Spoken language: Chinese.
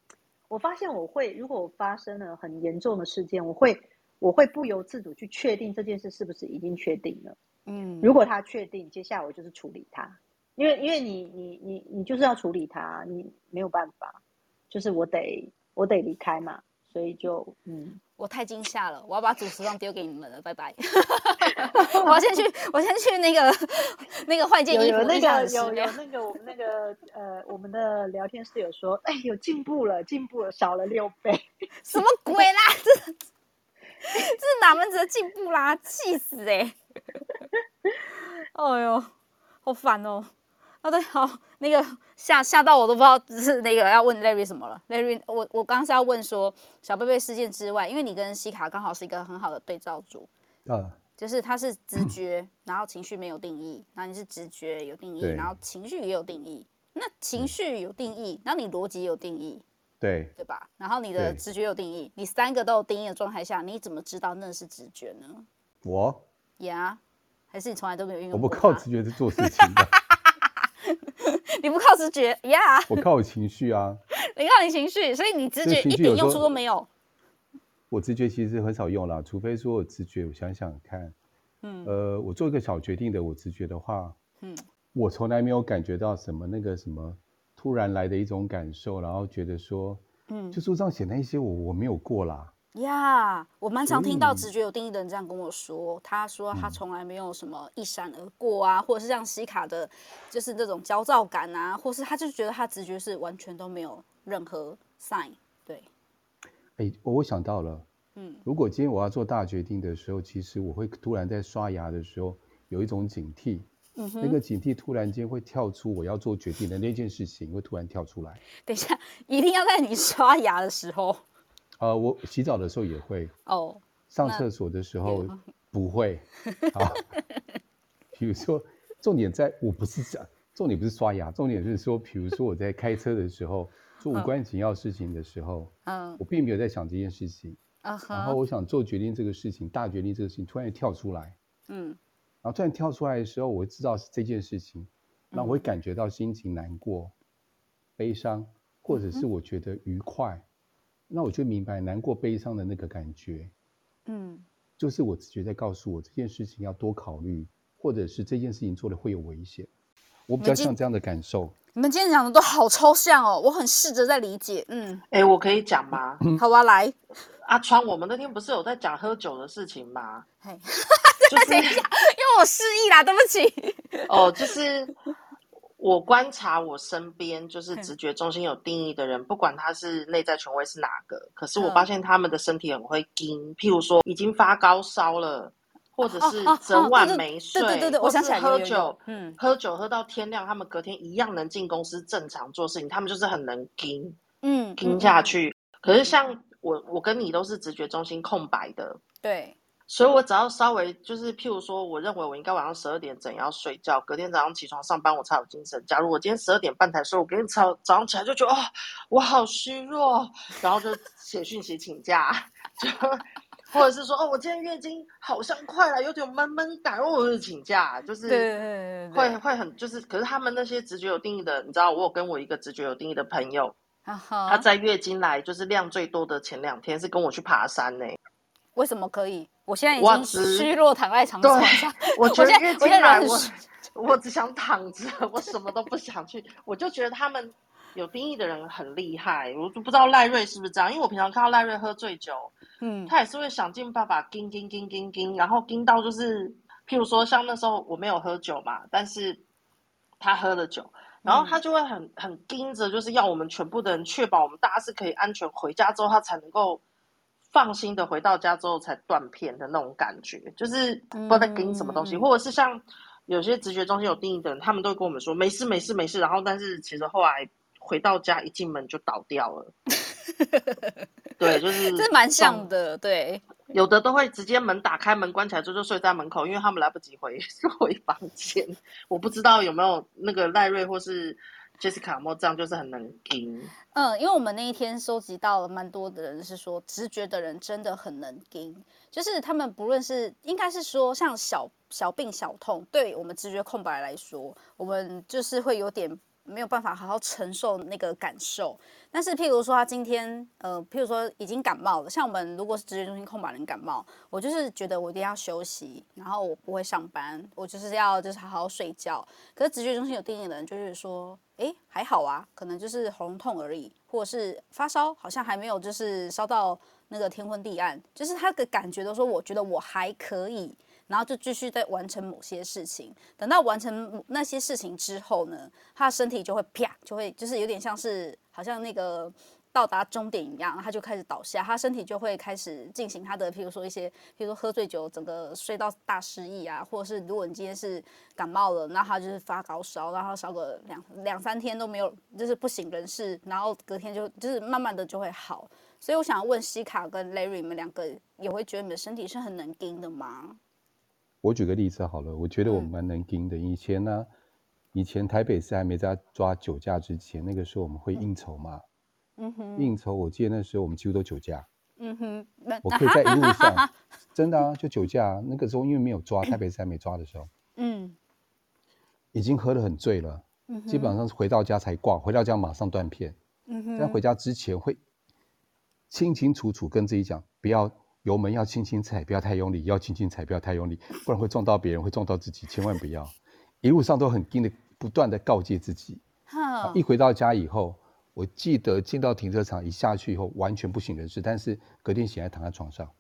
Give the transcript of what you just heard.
我发现我会，如果我发生了很严重的事件，我会。我会不由自主去确定这件事是不是已经确定了。嗯，如果他确定，接下来我就是处理他，因为因为你你你你就是要处理他，你没有办法，就是我得我得离开嘛，所以就嗯，我太惊吓了，我要把主持棒丢给你们了，拜拜。我要先去，我先去那个那个换件衣服。有那个有有那个我们那个呃我们的聊天室友说，哎，有进步了，进步了，少了六倍，什么鬼啦？这。这是哪门子的进步啦！气死哎、欸！哎呦，好烦哦！好的，好，那个吓吓到我都不知道是那个要问 Larry 什么了。Larry，我我刚刚是要问说小贝贝事件之外，因为你跟西卡刚好是一个很好的对照组。啊。就是他是直觉，然后情绪没有定义，然后你是直觉有定义，然后情绪也有定义。那情绪有定义，那你逻辑也有定义，对对吧？然后你的直觉有定义，你三个都有定义的状态下，你怎么知道那是直觉呢？我呀，还是你从来都没有运用？我不靠直觉在做事情的。你不靠直觉呀？我靠我情绪啊！你靠你情绪，所以你直觉一点用处都没有。我直觉其实很少用啦，除非说我直觉，我想想看，嗯，呃，我做一个小决定的，我直觉的话，嗯，我从来没有感觉到什么那个什么突然来的一种感受，然后觉得说，嗯，就书上写那些我我没有过啦。呀，yeah, 我蛮常听到直觉有定义的人这样跟我说，他说他从来没有什么一闪而过啊，嗯、或者是像西卡的，就是那种焦躁感啊，或是他就觉得他直觉是完全都没有任何 sign。对哎，我想到了，嗯，如果今天我要做大决定的时候，其实我会突然在刷牙的时候有一种警惕，那个警惕突然间会跳出我要做决定的那件事情，会突然跳出来。等一下，一定要在你刷牙的时候？呃，我洗澡的时候也会，哦，上厕所的时候不会。啊，比如说，重点在我不是讲，重点不是刷牙，重点是说，比如说我在开车的时候。做无关紧要事情的时候，嗯，我并没有在想这件事情，啊哈，然后我想做决定这个事情，大决定这个事情突然跳出来，嗯，然后突然跳出来的时候，我会知道是这件事情，然后我会感觉到心情难过、悲伤，或者是我觉得愉快，那我就明白难过、悲伤的那个感觉，嗯，就是我直觉在告诉我这件事情要多考虑，或者是这件事情做的会有危险，我比较像这样的感受。你们今天讲的都好抽象哦，我很试着在理解。嗯，哎、欸，我可以讲吗？好啊，来，阿川，我们那天不是有在讲喝酒的事情吗？嘿，就是 因为我失忆啦，对不起。哦，就是我观察我身边就是直觉中心有定义的人，不管他是内在权威是哪个，可是我发现他们的身体很会惊，譬如说已经发高烧了。或者是整晚没睡，对对对对，我想起来喝酒，嗯，喝酒喝到天亮，他们隔天一样能进公司正常做事情，他们就是很能撑，嗯，撑下去。可是像我，我跟你都是直觉中心空白的，对，所以我只要稍微就是，譬如说，我认为我应该晚上十二点整要睡觉，隔天早上起床上班我才有精神。假如我今天十二点半才睡，我隔天早早上起来就觉得哦，我好虚弱，然后就写讯息请假，就。或者是说哦，我今天月经好像快了，有点闷闷感，我就请假，就是会会很就是，可是他们那些直觉有定义的，你知道，我有跟我一个直觉有定义的朋友，uh huh. 他在月经来就是量最多的前两天是跟我去爬山呢。为什么可以？我现在已经虚弱躺在床上，我觉得月经来我我，我只想躺着，我什么都不想去，我就觉得他们。有定义的人很厉害，我都不知道赖瑞是不是这样，因为我平常看到赖瑞喝醉酒，嗯，他也是会想尽办法盯盯盯盯盯，然后盯到就是，譬如说像那时候我没有喝酒嘛，但是他喝了酒，然后他就会很很盯着，就是要我们全部的人确保我们大家是可以安全回家之后，他才能够放心的回到家之后才断片的那种感觉，就是不知道在撑什么东西，嗯、或者是像有些直觉中心有定义的人，他们都会跟我们说没事没事没事，然后但是其实后来。回到家一进门就倒掉了，对，就是 这蛮像的，对，有的都会直接门打开，门关起来之后就睡在门口，因为他们来不及回 回房间。我不知道有没有那个赖瑞或是就是卡莫这样，就是很能听。嗯，因为我们那一天收集到了蛮多的人是说，直觉的人真的很能听，就是他们不论是应该是说像小小病小痛，对我们直觉空白来说，我们就是会有点。没有办法好好承受那个感受，但是譬如说他今天，呃，譬如说已经感冒了，像我们如果是直觉中心空白人感冒，我就是觉得我一定要休息，然后我不会上班，我就是要就是好好睡觉。可是直觉中心有定义的人就是说，诶，还好啊，可能就是喉咙痛而已，或者是发烧，好像还没有就是烧到那个天昏地暗，就是他的感觉都说，我觉得我还可以。然后就继续在完成某些事情，等到完成那些事情之后呢，他的身体就会啪，就会就是有点像是好像那个到达终点一样，他就开始倒下，他身体就会开始进行他的，譬如说一些，譬如说喝醉酒，整个睡到大失忆啊，或者是如果你今天是感冒了，那他就是发高烧，然后烧个两两三天都没有，就是不省人事，然后隔天就就是慢慢的就会好。所以我想要问西卡跟 Larry，你们两个也会觉得你们身体是很能撑的吗？我举个例子好了，我觉得我们蛮能盯的。嗯、以前呢，以前台北市还没在抓酒驾之前，那个时候我们会应酬嘛。嗯哼。应酬，我记得那时候我们几乎都酒驾。嗯哼。我可以在一路上，真的啊，就酒驾。那个时候因为没有抓，台北市还没抓的时候，嗯，已经喝得很醉了。嗯哼。基本上是回到家才挂，回到家马上断片。嗯哼。在回家之前会清清楚楚跟自己讲，不要。油门要轻轻踩，不要太用力；要轻轻踩，不要太用力，不然会撞到别人，会撞到自己。千万不要，一路上都很盯的，不断的告诫自己。好，一回到家以后，我记得进到停车场一下去以后，完全不省人事，但是隔天醒来躺在床上。